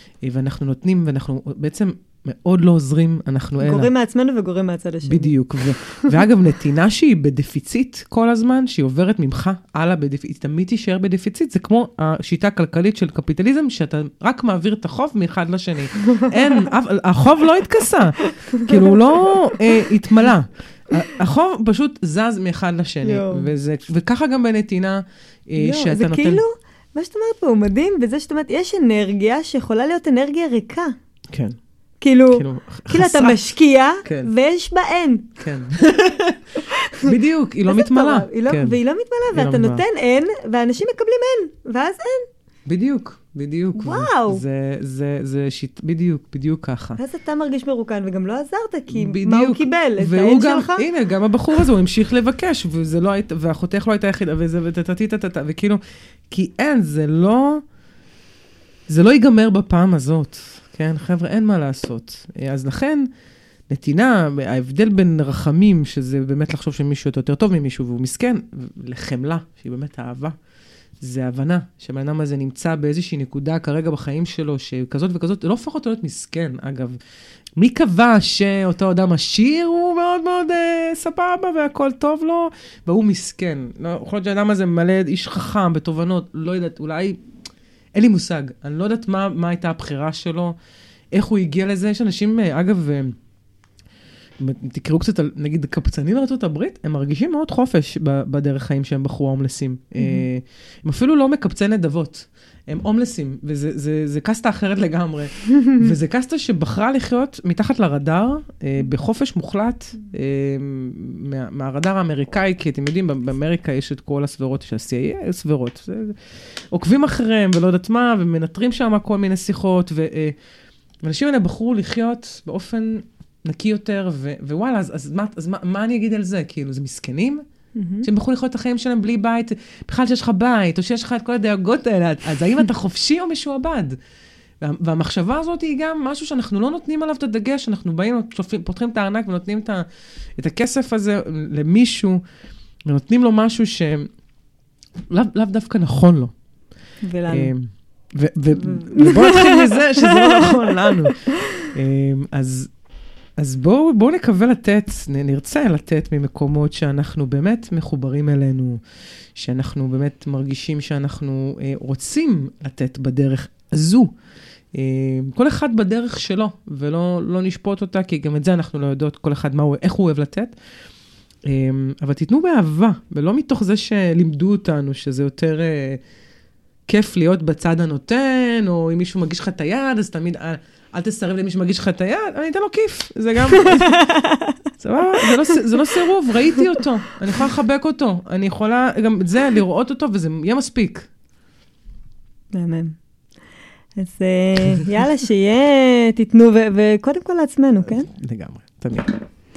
אה, ואנחנו נותנים, ואנחנו בעצם מאוד לא עוזרים, אנחנו אלה. גורים מעצמנו וגורים מהצד השני. בדיוק. ו- ואגב, נתינה שהיא בדפיציט כל הזמן, שהיא עוברת ממך הלאה בדפיציט, היא תמיד תישאר בדפיציט, זה כמו השיטה הכלכלית של קפיטליזם, שאתה רק מעביר את החוב מאחד לשני. אין, אף- החוב לא התכסה, כאילו הוא לא אה, התמלא. החוב פשוט זז מאחד לשני. וזה, וככה גם בנתינה, אה, יואו, שאתה זה נותן... כאילו, מה שאת אומרת פה הוא מדהים בזה שאת אומרת, יש אנרגיה שיכולה להיות אנרגיה ריקה. כן, כאילו, כאילו, כאילו אתה משקיע, כן. ויש בה אין. כן. בדיוק, היא לא מתמלאה. לא- כן. והיא לא מתמלאה, לא ואתה מתמלאה. נותן אין, ואנשים מקבלים אין, ואז אין. בדיוק, בדיוק. וואו. זה, זה, זה שיט, בדיוק, בדיוק ככה. ואז אתה מרגיש מרוקן, וגם לא עזרת, כי בדיוק. מה הוא קיבל? את האין גם, שלך? הנה, גם הבחור הזה, הוא המשיך לבקש, וזה לא היית, ואחותך לא הייתה יחידה, וזה, וטטטי טטטה, וכאילו, כי אין, זה לא, זה לא ייגמר בפעם הזאת, כן? חבר'ה, אין מה לעשות. אז לכן, נתינה, ההבדל בין רחמים, שזה באמת לחשוב שמישהו יותר טוב ממישהו והוא מסכן, לחמלה, שהיא באמת אהבה. זה הבנה שהבן אדם הזה נמצא באיזושהי נקודה כרגע בחיים שלו, שכזאת וכזאת, לא אותו להיות מסכן, אגב. מי קבע שאותו אדם עשיר הוא מאוד מאוד אה, סבבה והכל טוב לו, והוא מסכן. לא, יכול להיות שהאדם הזה מלא איש חכם בתובנות, לא יודעת, אולי, אין לי מושג. אני לא יודעת מה, מה הייתה הבחירה שלו, איך הוא הגיע לזה. יש אנשים, אה, אגב, אה, תקראו קצת על, נגיד, קבצנים בארצות הברית, הם מרגישים מאוד חופש בדרך חיים שהם בחרו הומלסים. Mm-hmm. הם אפילו לא מקבצי נדבות. הם הומלסים, וזה זה, זה קסטה אחרת לגמרי. וזה קסטה שבחרה לחיות מתחת לרדאר, אה, בחופש מוחלט אה, מה, מהרדאר האמריקאי, כי אתם יודעים, באמריקה יש את כל הסברות של ה-CIA, סברות. זה, עוקבים אחריהם ולא יודעת מה, ומנטרים שם כל מיני שיחות, ואנשים אה, האלה בחרו לחיות באופן נקי יותר, ו, ווואלה, אז, אז, מה, אז מה, מה אני אגיד על זה? כאילו, זה מסכנים? Mm-hmm. שהם יכולים לחיות את החיים שלהם בלי בית, בכלל שיש לך בית, או שיש לך את כל הדאגות האלה, אז האם אתה חופשי או משועבד? והמחשבה הזאת היא גם משהו שאנחנו לא נותנים עליו את הדגש, אנחנו באים, פותחים את הארנק ונותנים את, ה, את הכסף הזה למישהו, ונותנים לו משהו שלאו לא דווקא נכון לו. ולנו. אמ, ובואו נתחיל מזה שזה לא נכון לנו. אמ, אז אז בואו בוא נקווה לתת, נרצה לתת ממקומות שאנחנו באמת מחוברים אלינו, שאנחנו באמת מרגישים שאנחנו אה, רוצים לתת בדרך הזו. אה, כל אחד בדרך שלו, ולא לא נשפוט אותה, כי גם את זה אנחנו לא יודעות, כל אחד מה הוא, איך הוא אוהב לתת. אה, אבל תיתנו באהבה, ולא מתוך זה שלימדו אותנו שזה יותר אה, כיף להיות בצד הנותן, או אם מישהו מגיש לך את היד, אז תמיד... אל תסרב למי שמגיש לך את היד, אני אתן לו כיף. זה גם... סבבה? זה, לא, זה לא סירוב, ראיתי אותו, אני יכולה לחבק אותו, אני יכולה גם את זה, לראות אותו, וזה יהיה מספיק. מהמם. אז אה, יאללה, שיהיה, תיתנו, וקודם כל לעצמנו, כן? לגמרי, תמיד.